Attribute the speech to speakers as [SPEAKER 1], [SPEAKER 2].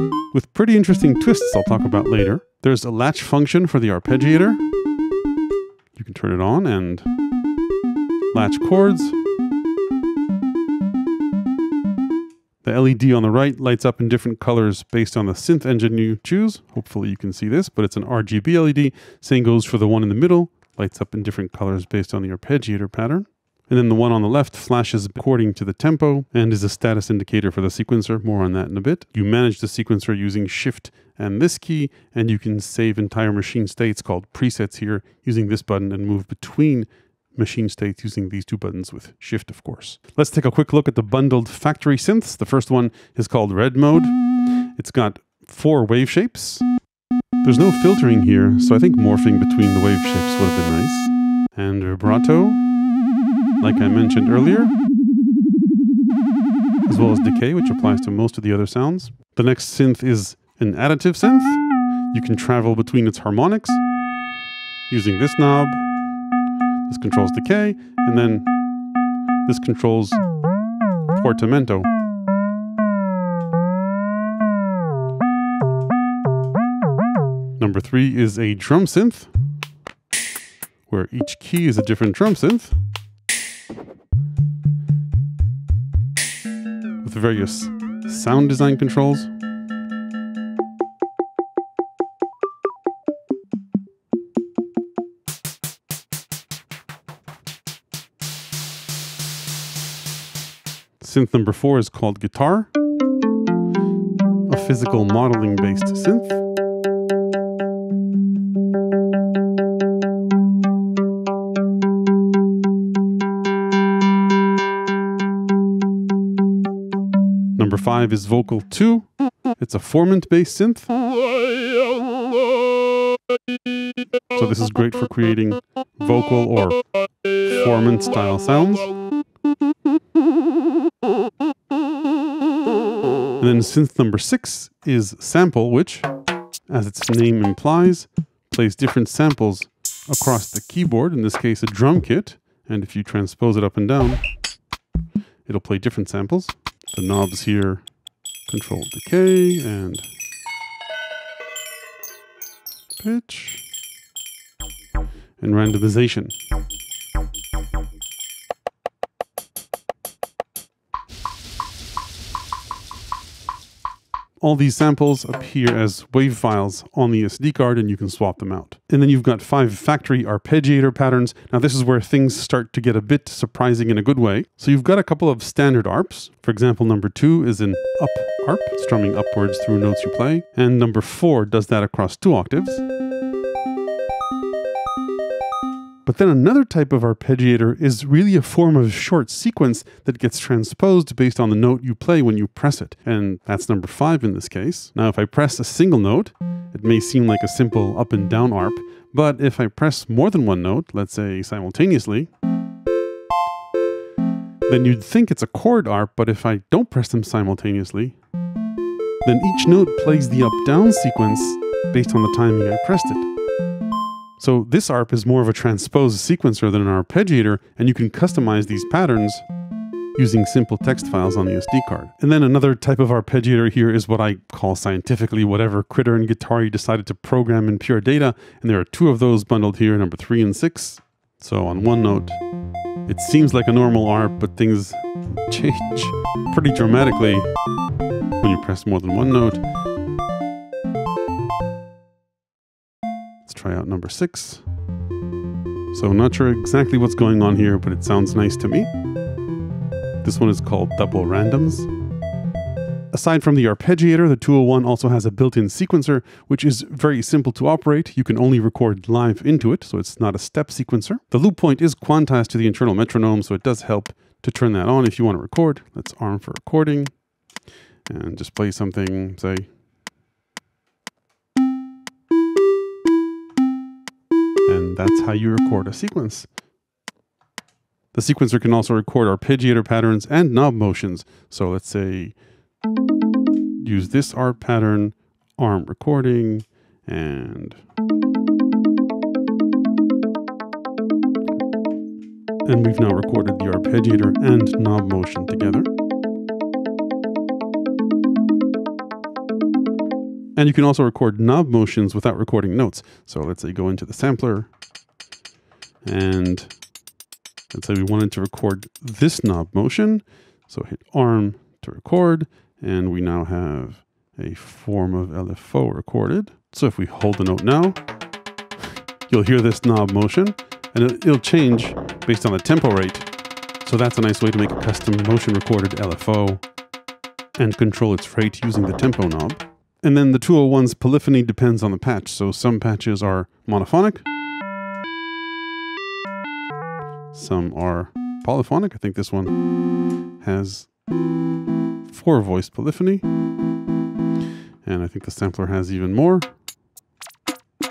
[SPEAKER 1] with pretty interesting twists I'll talk about later. There's a latch function for the arpeggiator. You can turn it on and latch chords. The LED on the right lights up in different colors based on the synth engine you choose. Hopefully you can see this, but it's an RGB LED. Same goes for the one in the middle, lights up in different colors based on the arpeggiator pattern. And then the one on the left flashes according to the tempo and is a status indicator for the sequencer. More on that in a bit. You manage the sequencer using Shift and this key, and you can save entire machine states called presets here using this button and move between machine states using these two buttons with Shift, of course. Let's take a quick look at the bundled factory synths. The first one is called Red Mode. It's got four wave shapes. There's no filtering here, so I think morphing between the wave shapes would have been nice. And vibrato like I mentioned earlier, as well as decay, which applies to most of the other sounds. The next synth is an additive synth. You can travel between its harmonics using this knob. This controls decay, and then this controls portamento. Number three is a drum synth, where each key is a different drum synth. Various sound design controls. Synth number four is called Guitar, a physical modeling based synth. Number five is Vocal 2. It's a formant based synth. So this is great for creating vocal or formant style sounds. And then synth number six is sample, which, as its name implies, plays different samples across the keyboard, in this case a drum kit, and if you transpose it up and down, it'll play different samples. The knobs here control decay and pitch and randomization. All these samples appear as WAV files on the SD card and you can swap them out. And then you've got five factory arpeggiator patterns. Now this is where things start to get a bit surprising in a good way. So you've got a couple of standard arps. For example, number two is an up arp, strumming upwards through notes you play. And number four does that across two octaves. But then another type of arpeggiator is really a form of short sequence that gets transposed based on the note you play when you press it. And that's number five in this case. Now, if I press a single note, it may seem like a simple up and down arp, but if I press more than one note, let's say simultaneously, then you'd think it's a chord arp, but if I don't press them simultaneously, then each note plays the up-down sequence based on the timing I pressed it. So this ARP is more of a transposed sequencer than an arpeggiator, and you can customize these patterns using simple text files on the SD card. And then another type of arpeggiator here is what I call scientifically whatever critter and Guitari decided to program in pure data, and there are two of those bundled here, number three and six. So on one note, it seems like a normal ARP, but things change pretty dramatically when you press more than one note. Try out number six. So I'm not sure exactly what's going on here, but it sounds nice to me. This one is called Double Randoms. Aside from the arpeggiator, the 201 also has a built-in sequencer, which is very simple to operate. You can only record live into it, so it's not a step sequencer. The loop point is quantized to the internal metronome, so it does help to turn that on if you want to record. Let's arm for recording and just play something, say that's how you record a sequence. The sequencer can also record arpeggiator patterns and knob motions. So let's say use this arp pattern, arm recording, and and we've now recorded the arpeggiator and knob motion together. And you can also record knob motions without recording notes. So let's say go into the sampler and let's say we wanted to record this knob motion. So hit arm to record and we now have a form of LFO recorded. So if we hold the note now, you'll hear this knob motion and it'll change based on the tempo rate. So that's a nice way to make a custom motion recorded LFO and control its rate using the tempo knob. And then the 201's polyphony depends on the patch. So some patches are monophonic, some are polyphonic. I think this one has four voice polyphony. And I think the sampler has even more.